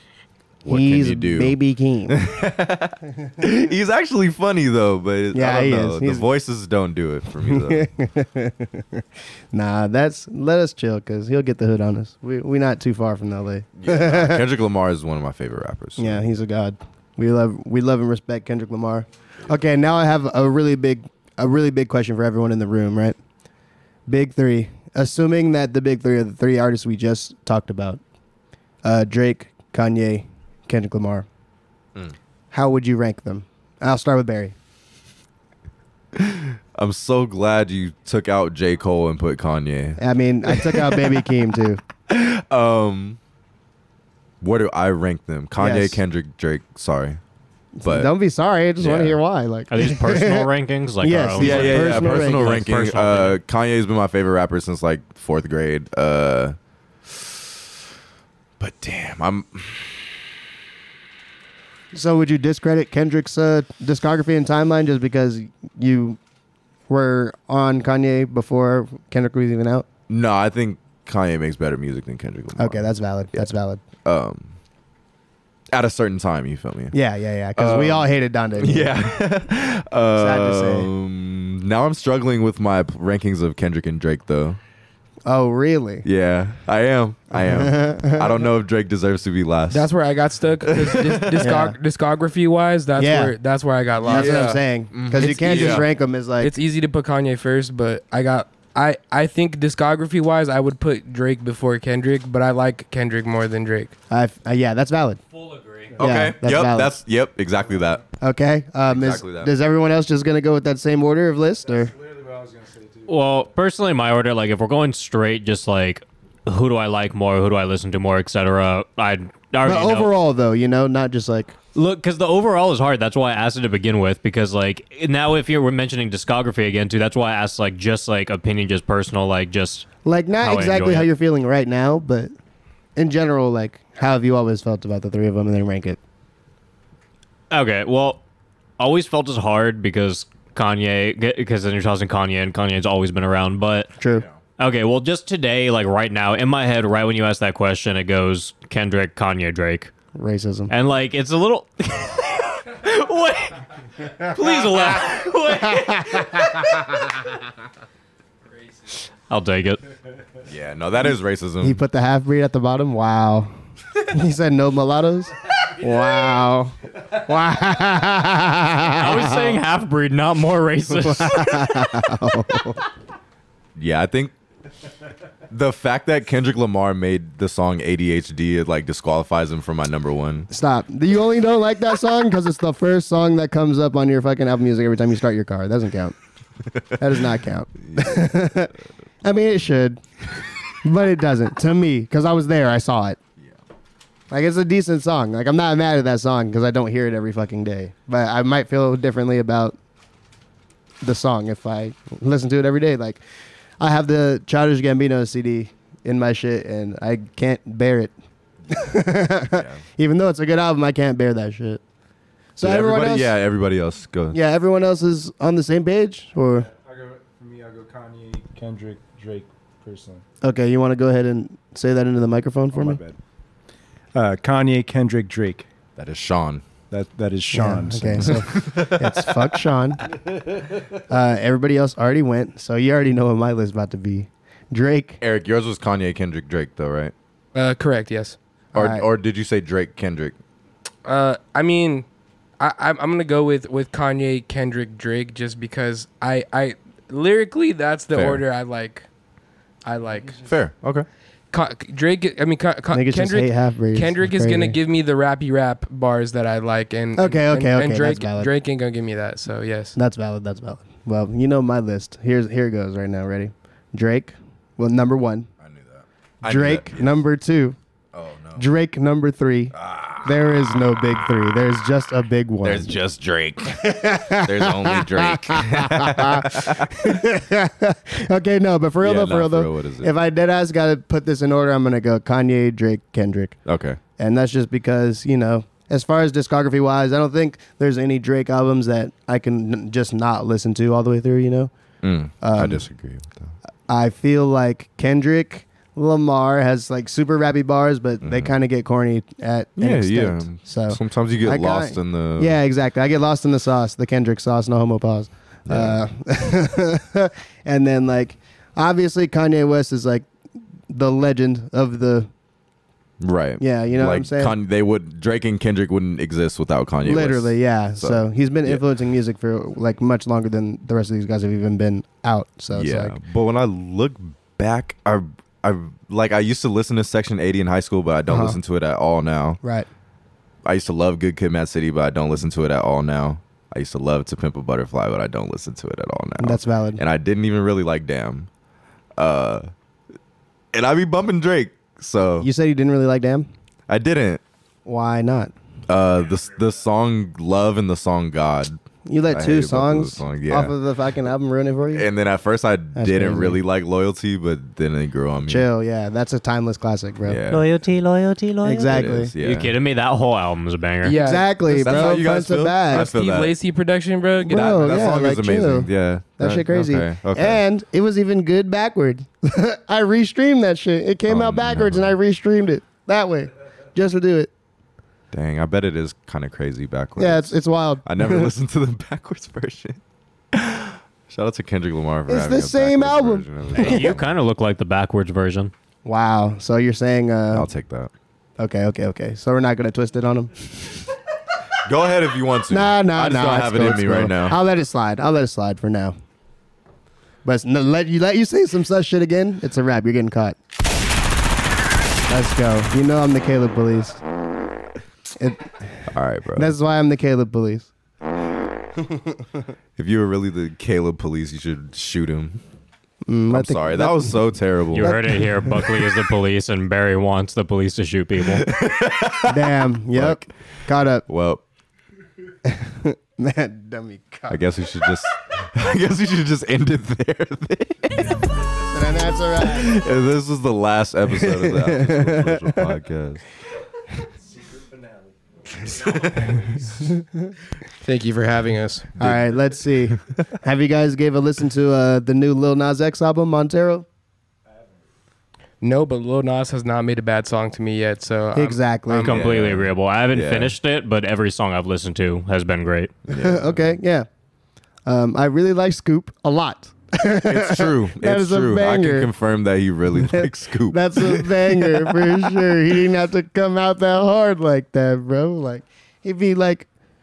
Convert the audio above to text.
what He's can you do? Baby Keem. he's actually funny though, but it- Yeah, I don't he know. is. The He's- voices don't do it for me though. nah, that's let us chill because he'll get the hood on us. We we not too far from LA. Yeah, nah, Kendrick Lamar is one of my favorite rappers. Yeah, he's a god. We love we love and respect Kendrick Lamar. Okay, now I have a really big a really big question for everyone in the room, right? Big three. assuming that the big three are the three artists we just talked about uh, Drake, Kanye, Kendrick Lamar, Mm. how would you rank them? I'll start with Barry. I'm so glad you took out J. Cole and put Kanye. I mean, I took out Baby Keem too. Um, where do I rank them? Kanye, Yes. Kendrick, Drake. Sorry, but Don't be sorry. I just want to Yeah. hear why. Like, Are these personal rankings? Like Yes, our own yeah, yeah, yeah. Personal, Like ranking. personal uh, Kanye's been my favorite rapper since like fourth grade. Uh, but damn, I'm So would you discredit Kendrick's uh, discography and timeline just because you were on Kanye before Kendrick was even out? no. I think Kanye makes better music than Kendrick Lamar. Okay, that's valid. That's valid. Um, at a certain time, you feel me? Yeah, yeah, yeah. Because we Um, all hated Don Davis. Yeah. to say. Um, Now I'm struggling with my p- rankings of Kendrick and Drake, though. Oh, really? Yeah, I am. I am. I don't know if Drake deserves to be last. That's where I got stuck. 'cause dis- discog- Discography wise, that's Yeah. where that's where I got lost. That's what I'm saying. Mm-hmm. Because you It's can't just easy- rank them as like. it's easy to put Kanye first, but I got I I think discography wise, I would put Drake before Kendrick, but I like Kendrick more than Drake. I uh, yeah, that's valid. Full agree. okay. yep. That's yep. Exactly that. okay. Um, is, Exactly that. is everyone else just gonna go with that same order of list or? Well, personally, my order, like if we're going straight, just like who do I like more, who do I listen to more, etc. I already But know. overall, though, you know, not just like Look, because the overall is hard. That's why I asked it to begin with. Because like now, if you were mentioning discography again too, that's why I asked like just like opinion, just personal, like just like not how I exactly enjoy how it. you're feeling right now, but in general, like how have you always felt about the three of them, and then rank it. Okay, well, always felt as hard because Kanye, because then you're tossing Kanye, and Kanye's always been around. But true. Okay, well, just today, like right now, in my head, right when you ask that question, it goes Kendrick, Kanye, Drake, racism, and like it's a little. Wait, please allow. I'll take it. Yeah. No, that is racism. He put the half breed at the bottom. Wow. he said no mulattoes. Wow. Wow. I I was saying half breed, not more racist. yeah, I think the fact that Kendrick Lamar made the song ADHD it like disqualifies him from my number one. Stop. You only don't like that song because it's the first song that comes up on your fucking Apple Music every time you start your car. It doesn't count. That does not count. I mean, it should, but it doesn't to me because I was there. I saw it. Like it's a decent song. Like I'm not mad at that song because I don't hear it every fucking day. But I might feel differently about the song if I listen to it every day. Like I have the Childish Gambino CD in my shit and I can't bear it. Even though it's a good album, I can't bear that shit. So Did everyone everybody, else, yeah, everybody else. Go. yeah, everyone else is on the same page. Or I go, for me, I go Kanye, Kendrick, Drake, personally. okay, you want to go ahead and say that into the Oh, microphone for my me? bad. Uh, Kanye, Kendrick, Drake. That is Sean. That that is Yeah, Sean. okay, so it's fuck Sean. Uh, everybody else already went, so you already know what my list about to be. Drake. Eric, yours was Kanye, Kendrick, Drake, though, right? Uh, correct. Yes. Or Alright. or did you say Drake, Kendrick? Uh, I mean, I I'm, I'm gonna go with with Kanye, Kendrick, Drake, just because I I lyrically that's the Fair. order I like. I like fair. Okay. Drake, I mean Ka- Ka- Niggas just Kendrick. hate half-breeds. Kendrick It's is gonna crazy. give me the rappy rap bars that I like, and Okay, and- okay, and, okay, that's Drake, valid. Drake ain't gonna give me that. So yes, That's valid. That's valid. Well, you know my list. Here's here it goes right now. Ready? Drake. Well, number one. I knew that. I knew Drake that, number two. Oh no. Drake number three. There is no big three. There's just a big one. Ah. There's just Drake. There's only Drake. okay, no, but for real Yeah, though, for nah, real for though, real, what is it? if I dead ass gotta put this in order, I'm gonna go Kanye, Drake, Kendrick. Okay. And that's just because, you know, as far as discography wise, I don't think there's any Drake albums that I can n- just not listen to all the way through, you know? Mm, I Um, disagree. with that. I feel like Kendrick Lamar has like super rappy bars, but they kind of get corny at Mm-hmm. an Yeah, uh, extent. yeah. So Sometimes you get I kinda- lost in the- yeah, exactly. I get lost in the sauce, the Kendrick sauce, no homo pause. Uh, and then like obviously Kanye West is like the legend of the Right. Yeah, you know what I'm saying? Kan- they would Drake and Kendrick wouldn't exist without Kanye. West. literally yeah. So, he's been yeah. influencing music for like much longer than the rest of these guys have even been out. So it's yeah, like but when I look back. I I like I used to listen to Section 80 in high school, but I don't Uh-huh. listen to it at all now. Right. I used to love Good Kid, Mad City, but I don't listen to it at all now. I used to love To Pimp a Butterfly, but I don't listen to it at all now. That's valid. And I didn't even really like Damn. Uh, and I be bumping Drake, so You said you didn't really like Damn. I didn't. Why not? Uh, the the song Love and the song God. You let I two hated both of songs those songs, yeah. off of the fucking album ruin it for you. and then at first I didn't crazy. really like Loyalty, but then it grew on me. Chill, yeah, that's a timeless classic, bro. Yeah. Loyalty, loyalty, Oh, loyalty. Exactly. You kidding me? That whole album is a banger. Yeah. Exactly, That's bro, how you guys front to feel? back. I feel Steve that. Lacy production, bro. Get Bro, out. yeah, like, chill. that, shit crazy. And it was even good backward. I restreamed that shit. It Oh, came out backwards, and I restreamed it that way, just to do it. Dang, I bet it is kind of crazy backwards. Yeah, it's it's wild. I never listened to the backwards version. Shout out to Kendrick Lamar for It's having the a same backwards album. version of his Hey, you kind of look like the backwards version. Wow. So you're saying? Uh, I'll take that. Okay, okay, okay. So we're not gonna twist it on him. Go ahead if you want to. Nah, nah, I just nah. don't it's have it cool, in it's me right cool. now. I'll let it slide. I'll let it slide for now. But it's- no, let you let you say some such shit again. It's a wrap. You're getting caught. Let's go. You know I'm the Caleb police. All right, bro. That's why I'm the Caleb police. if you were really the Caleb police, you should shoot him. Mm, I'm sorry. That was so terrible. You heard it here. Buckley is the police, and Barry wants the police to shoot people. Damn. Yep. Caught up. Well, man, dummy. I guess we should just. I guess we should just end it there. And that's a wrap. this is the last episode of the After School Social podcast. Thank you for having us. All right, let's see. Have you guys gave a listen to uh, the new Lil Nas X album, Montero? No, but Lil Nas has not made a bad song to me yet. So I'm- Exactly. I'm- Completely Yeah. agreeable. I haven't Yeah. finished it, but every song I've listened to has been great. okay, yeah. Um, I really like Scoop a lot. It's true. That it's is a true. I banger. can confirm that he really likes Scoop. That's a banger for sure. He didn't have to come out that hard like that, bro. Like he'd be like